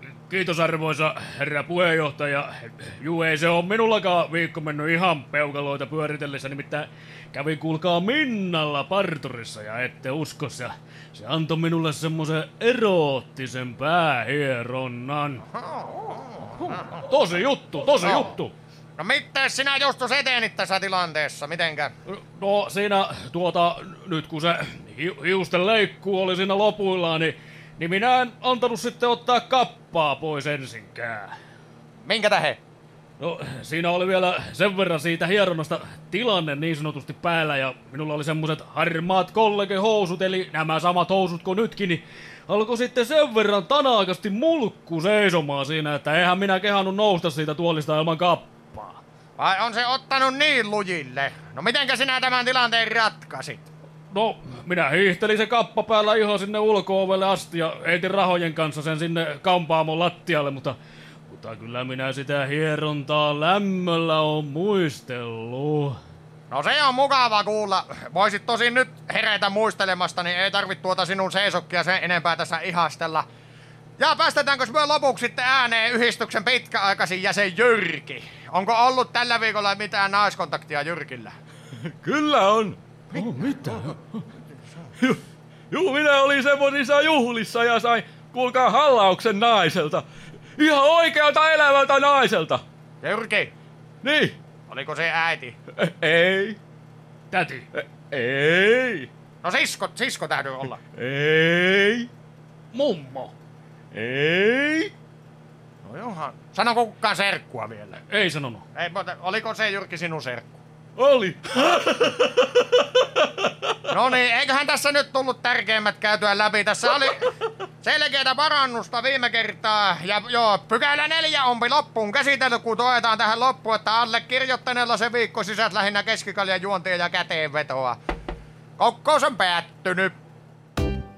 Kiitos arvoisa herra puheenjohtaja. Juu, ei se on minullakaan viikko mennyt ihan peukaloita pyöritellessä, nimittäin kävin kuulkaa Minnalla parturissa ja ette usko se. Se antoi minulle semmoisen eroottisen päähieronnan. Tosi juttu, tosi juttu. No miten sinä Justus etenit tässä tilanteessa, mitenkä? No siinä tuota, nyt kun se hi- hiusten leikkuu oli siinä lopuillaan, niin, niin minä en antanut sitten ottaa kappaa pois ensinkään. Minkä tähe? No, siinä oli vielä sen verran siitä hieronnasta tilanne niin sanotusti päällä ja minulla oli semmoset harmaat kollegehousut, eli nämä samat housut kuin nytkin, niin alkoi sitten sen verran tanakasti mulkku seisomaan siinä, että eihän minä kehannut nousta siitä tuolista ilman kappaa. Vai on se ottanut niin lujille? No mitenkä sinä tämän tilanteen ratkaisit? No, minä hiihtelin se kappa päällä ihan sinne ulko-ovelle asti ja heitin rahojen kanssa sen sinne kampaamon lattialle, mutta, mutta kyllä minä sitä hierontaa lämmöllä on muistellut. No se on mukava kuulla. Voisit tosin nyt herätä muistelemasta, niin ei tarvitse tuota sinun seisokkia sen enempää tässä ihastella. Ja päästetäänkö me lopuksi sitten ääneen yhdistyksen pitkäaikaisin jäsen Jyrki? Onko ollut tällä viikolla mitään naiskontaktia Jyrkillä? Kyllä on. Oh, mitä? Ju- Juu, minä olin semmoisissa juhlissa ja sain, kuulkaa, hallauksen naiselta. Ihan oikealta elävältä naiselta. Jyrki, Niin. oliko se äiti? E- Ei. Täti. E- Ei. No sisko, sisko täytyy olla. Ei. Mummo. Ei. No johan. Sano kukaan serkkua vielä. Ei sanonut. Ei, mutta oliko se Jyrki sinun serkku? Oli. No niin, eiköhän tässä nyt tullut tärkeimmät käytyä läpi. Tässä oli selkeätä parannusta viime kertaa. Ja joo, pykälä neljä on loppuun käsitelty, kun toetaan tähän loppuun, että allekirjoittaneella se viikko sisät lähinnä keskikaljan juontia ja käteenvetoa. Kokous on päättynyt.